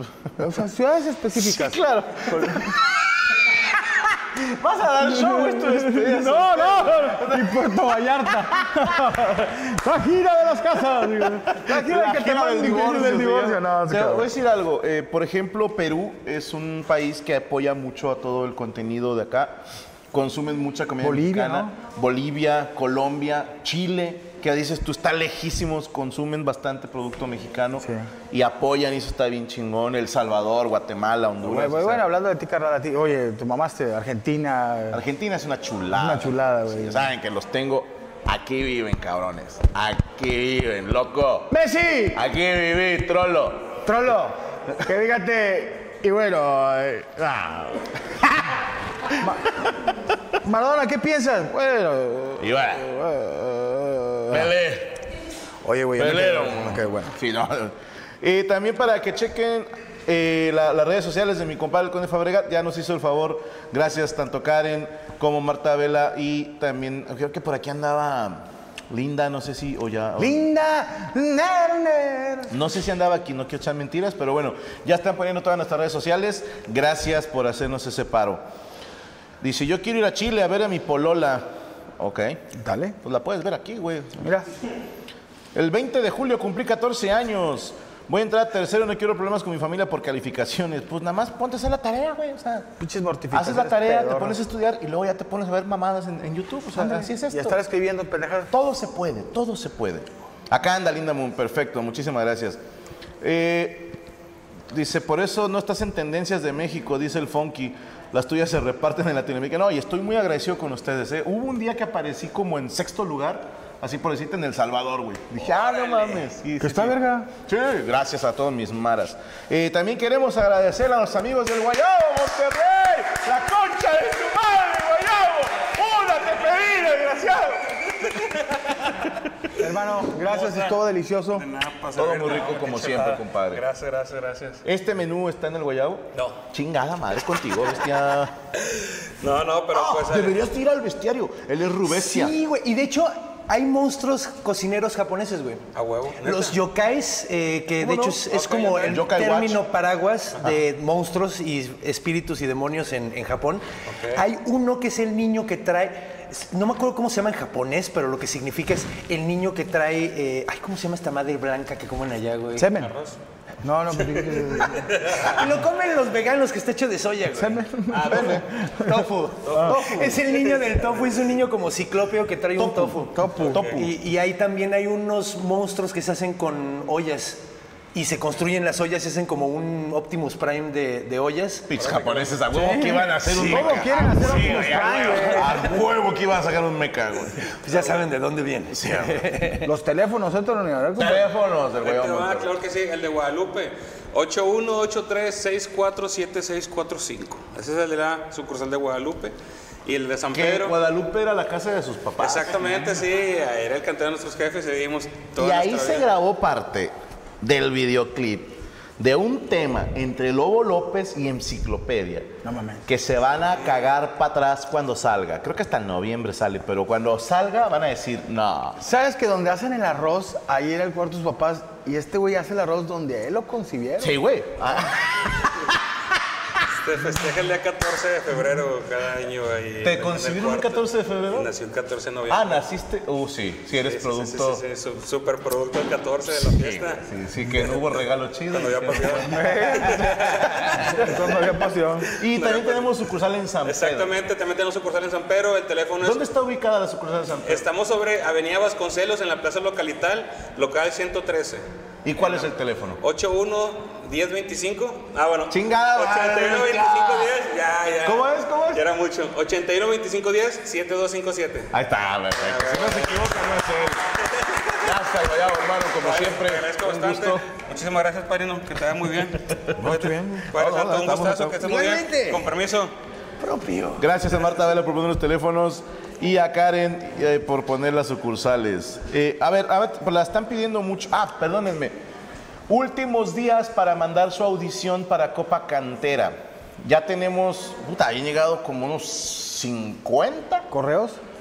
o sea, ciudades específicas. claro. Vas a dar show, güey, tu despedida. No, no, y Puerto Vallarta. La gira de las casas. digo. La gira La que te gira manda del el divorcio. Del sí, divorcio. ya. No, se Te voy acabó. a decir algo. eh, por ejemplo, Perú es un país que apoya mucho a todo el contenido de acá. Consumen mucha comida Bolivia, mexicana. Bolivia, Colombia, Chile, que dices tú, está lejísimos, consumen bastante producto mexicano Sí. y apoyan, y eso está bien chingón. El Salvador, Guatemala, Honduras. Bueno, bueno, o sea, hablando de ti, carnal, a ti. Oye, tu mamaste, Argentina. Argentina es una chulada. Es una chulada, güey. Sí, saben que los tengo. Aquí viven, cabrones. Aquí viven, loco. ¡Messi! Aquí viví, trolo. Trolo, que dígate. Y bueno. eh, ah. Ma- Maradona, ¿qué piensas? Bueno. Y va. eh, Pelé. Oye, güey, ya me quedé, Pelero. me quedé bueno. Sí, no. Y también para que chequen eh, la- las redes sociales de mi compadre el Conde Fabregat, ya nos hizo el favor. Gracias tanto Karen como Marta Vela y también creo que por aquí andaba Linda, no sé si o ya. o- Linda Nerner. No sé si andaba aquí, no quiero echar mentiras, pero bueno, ya están poniendo todas nuestras redes sociales. Gracias por hacernos ese paro. Dice, yo quiero ir a Chile a ver a mi polola. Ok. Dale. Pues la puedes ver aquí, güey. Mira. El 20 de julio cumplí 14 años. Voy a entrar a tercero, no quiero problemas con mi familia por calificaciones. Pues nada más ponte a hacer la tarea, güey. O sea, Pinches mortificaciones. haces la tarea, te pedorras. pones a estudiar y luego ya te pones a ver mamadas en, en YouTube. O sea, así es esto. Y estar escribiendo pendejadas. Todo se puede, todo se puede. Acá anda Linda Moon, perfecto, muchísimas gracias. Eh, dice, por eso no estás en tendencias de México, dice el Funky. Las tuyas se reparten en Latinoamérica. No, y estoy muy agradecido con ustedes. ¿eh? Hubo un día que aparecí como en sexto lugar, así por decirte, en El Salvador, güey. Dije, ah, no mames. Sí, sí, está sí. verga. Sí, gracias a todos mis maras. Eh, también queremos agradecer a los amigos del Guayabo, Monterrey, la concha de su madre, Guayabo. Una te pedí, desgraciado. Hermano, gracias, estuvo delicioso. De nada, pasa Todo bien, muy no, rico qué como chetada. siempre, compadre. Gracias, gracias, gracias. ¿Este menú está en el Guayabo? No. Chingada madre contigo, bestia. Ah, No, no, pero pues. Ale- Deberías de ir al bestiario. Él es Rubesia. Sí, güey. Y de hecho, hay monstruos cocineros japoneses, güey. A huevo. Los neta. yokais, eh, que de hecho es, es Ok, como ok. el Yokai Watch. término paraguas de monstruos y espíritus y demonios en, en Japón. Ok. Hay uno que es el niño que trae, es- no me acuerdo cómo se llama en japonés, pero lo que significa es el niño que trae, eh, ay, ¿cómo se llama esta madre blanca que comen allá, güey? Semen. No, no, pues, Y lo comen los veganos que está hecho de soya, güey. Ah, tofu. Tofu. Es el niño del tofu, es un niño como ciclópeo que trae un tofu. Topu. Topu. Y, y ahí también hay unos monstruos que se hacen con ollas. Y se construyen las ollas y hacen como un Optimus Prime de, de ollas. Pinches japoneses a huevo que iban a hacer un meca. eh, quieren hacer Sí, Optimus güey, a Prime, huevo. A huevo que iban a sacar un meca, güey. Pues ya saben de dónde viene. los teléfonos, entran en la Teléfonos del Ahí te Guayabo. va, Monterrey. claro que sí, el de Guadalupe. 8183647645. Ese es el de la sucursal de Guadalupe. Y el de San Que Pedro. Guadalupe era la casa de sus papás. Exactamente, sí. ahí Era el canteo de nuestros jefes y dimos todo. Y ahí se grabó parte del videoclip de un tema entre Lobo López y Enciclopedia. No mames. Que se van a cagar para atrás cuando salga. Creo que hasta en noviembre sale, pero cuando salga van a decir, no. ¿Sabes que donde hacen el arroz, ahí era el cuarto de sus papás, y este güey hace el arroz donde a él lo concibieron? Sí, güey. Ah, Se Este festeja el día 14 de febrero cada año. Ahí, ¿Te en el concibieron el cuarto. 14 de febrero? Nació el 14 de noviembre. Ah, naciste. Uh, sí, si eres Sí, sí, sí, producto. Sí, sí, sí, su- super producto el 14 de la fiesta. Sí, sí, que no hubo regalo chido. Cuando ya pasó. Cuando había pasión. Y también tenemos sucursal en San Pedro. Exactamente, también tenemos sucursal en San Pedro. El teléfono es ¿Dónde está ubicada la sucursal de San Pedro? Estamos sobre Avenida Vasconcelos en la Plaza Localital, local 113. ¿Y cuál es el teléfono? 81 1025. Ah, bueno. Chingada madre, 81 25 10. Ya, ya. ¿Cómo es? ¿Cómo es? Ya era mucho. 81 25 10 7257. Ahí está, perfecto. Si no se equivoca, no es él. Gracias, Guayabo, hermano, como Padre, siempre. Te agradezco un bastante. gusto. Muchísimas gracias, Padrino. Que te vaya muy bien. estoy bien. Padre Hola, Santo, hola, un estamos- gustazo. Que estés muy bien. Igualmente. Con permiso. propio. Gracias a Marta Vela por poner los teléfonos y a Karen eh, por poner las sucursales. Eh, a ver, a ver, pues la están pidiendo mucho. Ah, perdónenme. Últimos días para mandar su audición para Copa Cantera. Ya tenemos, puta, han llegado como unos 50 ¿Correos?